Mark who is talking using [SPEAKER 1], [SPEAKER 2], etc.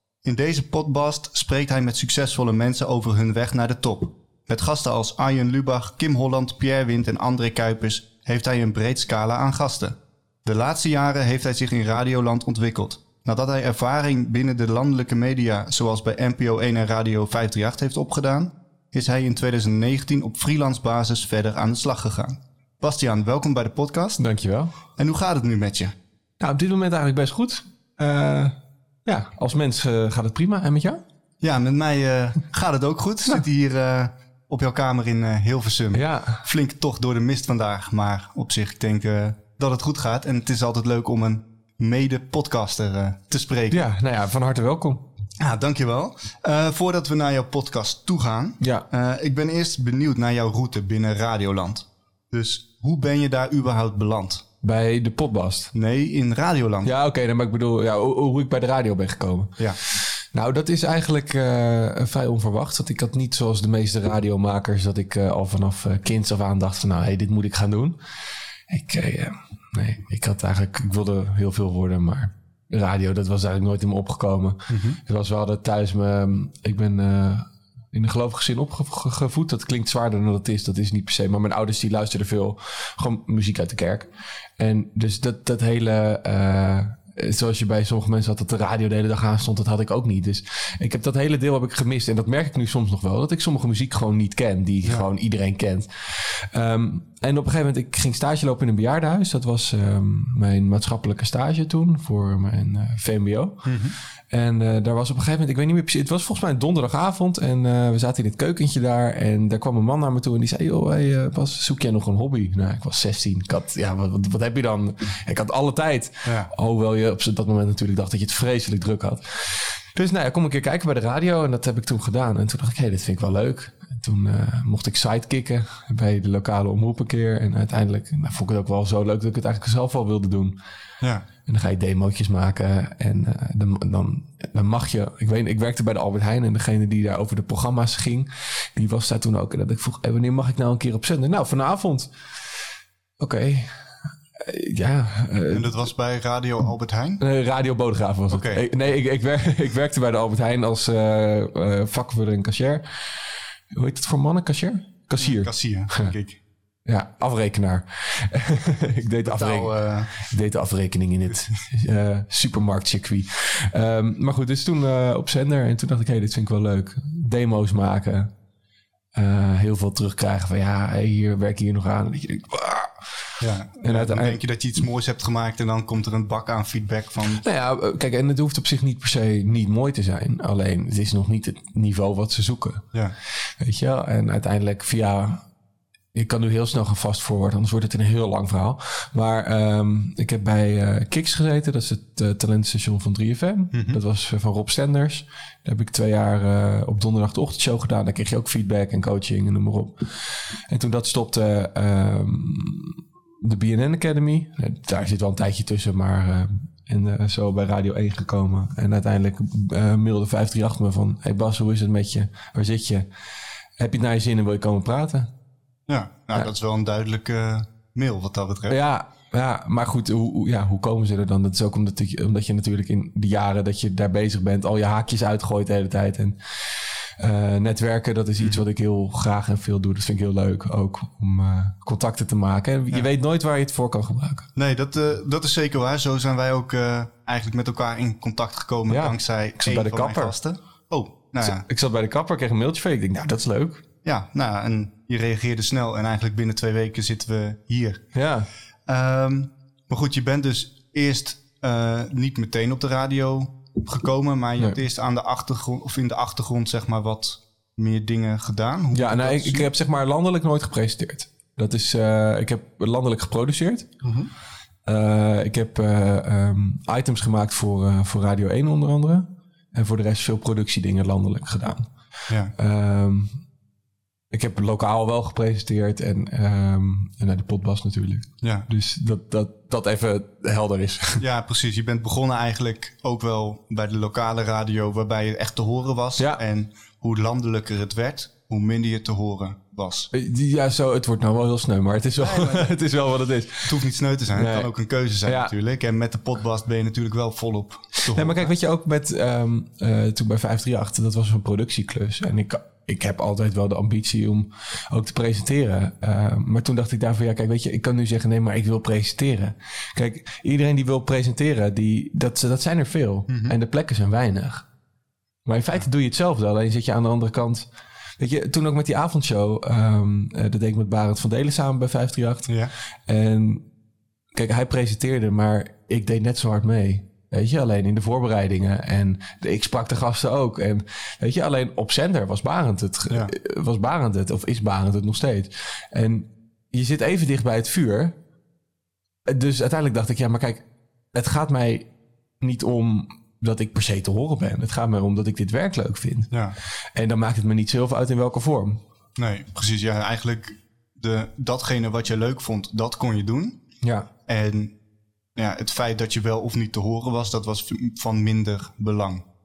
[SPEAKER 1] In deze Podbast spreekt hij met succesvolle mensen over hun weg naar de top. Met gasten als Arjen Lubach, Kim Holland, Pierre Wind en André Kuipers heeft hij een breed scala aan gasten. De laatste jaren heeft hij zich in Radioland ontwikkeld. Nadat hij ervaring binnen de landelijke media, zoals bij NPO 1 en Radio 538 heeft opgedaan, is hij in 2019 op freelance basis verder aan de slag gegaan. Bastiaan, welkom bij de podcast.
[SPEAKER 2] Dankjewel.
[SPEAKER 1] En hoe gaat het nu met je?
[SPEAKER 2] Nou, op dit moment eigenlijk best goed. Uh, ja, als mens uh, gaat het prima. En met jou?
[SPEAKER 1] Ja, met mij uh, gaat het ook goed. Ik zit hier op jouw kamer in Hilversum.
[SPEAKER 2] Ja.
[SPEAKER 1] Flink toch door de mist vandaag. Maar op zich, ik denk dat het goed gaat. En het is altijd leuk om een mede-podcaster te spreken.
[SPEAKER 2] Ja, nou ja, van harte welkom.
[SPEAKER 1] Ja, dankjewel. Uh, voordat we naar jouw podcast toe gaan.
[SPEAKER 2] Ja.
[SPEAKER 1] Uh, ik ben eerst benieuwd naar jouw route binnen Radioland. Dus hoe ben je daar überhaupt beland?
[SPEAKER 2] Bij de Podbast?
[SPEAKER 1] Nee, in Radioland.
[SPEAKER 2] Ja, oké. Okay, maar ik bedoel ja, hoe, hoe, ik bij de radio ben gekomen.
[SPEAKER 1] Ja.
[SPEAKER 2] Nou, dat is eigenlijk uh, vrij onverwacht. Dat ik had niet zoals de meeste radiomakers... dat ik al vanaf kinds af aan dacht van... nou, hey, dit moet ik gaan doen. Ik, nee, ik had eigenlijk... Ik wilde heel veel worden, maar radio, dat was eigenlijk nooit in me opgekomen. Mm -hmm. Het was wel dat thuis me... Ik ben uh, in een gelovig gezin opgevoed. Dat klinkt zwaarder dan dat is. Dat is niet per se. Maar mijn ouders die luisterden veel gewoon muziek uit de kerk. En dus dat, dat hele... Uh, zoals je bij sommige mensen had dat de radio de hele dag aan stond, dat had ik ook niet. Dus ik heb dat hele deel heb ik gemist. En dat merk ik nu soms nog wel. Dat ik sommige muziek gewoon niet ken, die ja. gewoon iedereen kent. Um, en op een gegeven moment, ik ging stage lopen in een bejaardenhuis. Dat was um, mijn maatschappelijke stage toen voor mijn uh, VMBO.
[SPEAKER 1] Mhm.
[SPEAKER 2] Mm -hmm. En uh, daar was op een gegeven moment, ik weet niet meer precies, het was volgens mij een donderdagavond. En uh, we zaten in het keukentje daar. En daar kwam een man naar me toe en die zei: Joh, hey, Bas, zoek jij nog een hobby? Nou, ik was 16. Ik had, ja, wat, wat, wat heb je dan? Ik had alle tijd.
[SPEAKER 1] Ja.
[SPEAKER 2] Hoewel je op dat moment natuurlijk dacht dat je het vreselijk druk had. Dus nou ja, kom een keer kijken bij de radio. En dat heb ik toen gedaan. En toen dacht ik, hé, hey, dit vind ik wel leuk. En toen uh, mocht ik sidekicken bij de lokale omroep een keer. En uiteindelijk nou, vond ik het ook wel zo leuk dat ik het eigenlijk zelf al wilde doen.
[SPEAKER 1] Ja.
[SPEAKER 2] En dan ga je demootjes maken. En uh, dan, dan, dan mag je... Ik weet ik werkte bij de Albert Heijn. En degene die daar over de programma's ging... die was daar toen ook. En dat ik vroeg, hey, wanneer mag ik nou een keer op zender? Nou, vanavond. Oké. Okay. Ja.
[SPEAKER 1] Uh, en dat was bij Radio Albert Heijn?
[SPEAKER 2] Uh, Radio Bodegraven was het. Ik, nee, ik, ik, werk, ik, werkte bij de Albert Heijn als uh, en cashier. Hoe heet het voor mannen? Cashier? Kassier.
[SPEAKER 1] Kassier, denk ik.
[SPEAKER 2] Ja, afrekenaar. ik, deed de afrekening, ik deed de afrekening in het uh, supermarktcircuit. Um, maar goed, dus toen uh, op zender. En toen dacht ik, hé, hey, dit vind ik wel leuk. Demo's maken. Heel veel terugkrijgen van, ja, hey, hier werk hier nog aan. En dat je denkt,
[SPEAKER 1] ja, en dan denk je dat je iets moois hebt gemaakt en dan komt er een bak aan feedback van.
[SPEAKER 2] Nou ja, kijk, en het hoeft op zich niet per se niet mooi te zijn. Alleen het is nog niet het niveau wat ze zoeken.
[SPEAKER 1] Ja.
[SPEAKER 2] Weet je? En uiteindelijk via. Ik kan nu heel snel gaan vast forward, anders wordt het een heel lang verhaal. Maar um, ik heb bij uh, Kiks gezeten, dat is het uh, talentstation van 3FM. Mm -hmm. Dat was van Rob Stenders. Daar heb ik twee jaar op donderdag de ochtendshow gedaan. Daar kreeg je ook feedback en coaching en noem maar op. En toen dat stopte. Um, de BNN Academy. Daar zit wel een tijdje tussen, maar uh, en uh, zo bij Radio 1 gekomen. En uiteindelijk uh, mailde 538 me van... Hey Bas, hoe is het met je? Waar zit je? Heb je het naar je zin en wil je komen praten?
[SPEAKER 1] Ja, nou, ja. dat is wel een duidelijke mail wat dat betreft.
[SPEAKER 2] Ja, ja maar goed, hoe, ja, hoe komen ze er dan? Dat is ook omdat, je, omdat je natuurlijk in de jaren dat je daar bezig bent... al je haakjes uitgooit de hele tijd en... Uh, netwerken, dat is iets wat ik heel graag en veel doe. Dat vind ik heel leuk ook om uh, contacten te maken. En je ja. weet nooit waar je het voor kan gebruiken.
[SPEAKER 1] Nee, dat, uh, dat is zeker waar. Zo zijn wij ook eigenlijk met elkaar in contact gekomen
[SPEAKER 2] ja.
[SPEAKER 1] dankzij
[SPEAKER 2] ik zat bij de kapper.
[SPEAKER 1] Oh, nou ja.
[SPEAKER 2] Ik zat bij de kapper, kreeg een mailtje van je. Ik denk, nou, dat is leuk.
[SPEAKER 1] Ja, nou, en je reageerde snel. En eigenlijk binnen twee weken zitten we hier.
[SPEAKER 2] Ja.
[SPEAKER 1] Um, maar goed, je bent dus eerst niet meteen op de radio gekomen, maar je nee. hebt eerst aan de achtergrond of in de achtergrond zeg maar wat meer dingen gedaan.
[SPEAKER 2] Hoe ja, nou, ik, ik, heb zeg maar landelijk nooit gepresenteerd. Dat is, uh, ik heb landelijk geproduceerd.
[SPEAKER 1] -hmm.
[SPEAKER 2] uh, ik heb uh, um, items gemaakt voor, voor Radio 1 onder andere. En voor de rest veel productiedingen landelijk gedaan.
[SPEAKER 1] Ja.
[SPEAKER 2] Um, ik heb lokaal wel gepresenteerd en, ehm en naar de potbas natuurlijk.
[SPEAKER 1] Ja.
[SPEAKER 2] Dus dat, dat, dat even helder is.
[SPEAKER 1] ja, precies. Je bent begonnen eigenlijk ook wel bij de lokale radio, waarbij je echt te horen was.
[SPEAKER 2] Ja.
[SPEAKER 1] En hoe landelijker het werd, hoe minder je te horen was.
[SPEAKER 2] Ja, zo, het wordt nou wel heel sneu, maar het is wel,
[SPEAKER 1] Nee, maar-
[SPEAKER 2] het is wel wat het is.
[SPEAKER 1] Het hoeft niet sneu te zijn,
[SPEAKER 2] Nee.
[SPEAKER 1] het kan ook een keuze zijn
[SPEAKER 2] Ja.
[SPEAKER 1] natuurlijk. En met de potbast ben je natuurlijk wel volop te horen.
[SPEAKER 2] Nee, maar kijk, weet je ook met ehm, eh, toen bij 538, dat was een productieklus. En ik, ik heb altijd wel de ambitie om ook te presenteren. Eh, maar toen dacht ik daarvan, ja, kijk, weet je, ik kan nu zeggen, nee, maar ik wil presenteren. Kijk, iedereen die wil presenteren, die, dat, dat zijn er veel. En de plekken zijn weinig. Maar in feite doe je hetzelfde, alleen zit je aan de andere kant. Weet je, toen ook met die avondshow, ehm, eh, dat deed ik met Barend van Delen samen bij 538.
[SPEAKER 1] Ja,
[SPEAKER 2] En kijk, hij presenteerde, maar ik deed net zo hard mee. Weet je, alleen in de voorbereidingen. En de- ik sprak de gasten ook. En weet je, alleen op zender was Barend het.
[SPEAKER 1] Ja.
[SPEAKER 2] Was Barend het, of is Barend het nog steeds. En je zit even dicht bij het vuur. Dus uiteindelijk dacht ik, ja, maar kijk, het gaat mij niet om dat ik per se te horen ben. Het gaat mij om dat ik dit werk leuk vind.
[SPEAKER 1] ja.
[SPEAKER 2] En dan maakt het me niet zoveel uit in welke vorm.
[SPEAKER 1] Nee, precies. Ja, eigenlijk de, datgene wat je leuk vond, dat kon je doen.
[SPEAKER 2] Ja,
[SPEAKER 1] En ja, het feit dat je wel of niet te horen was, dat was van minder belang.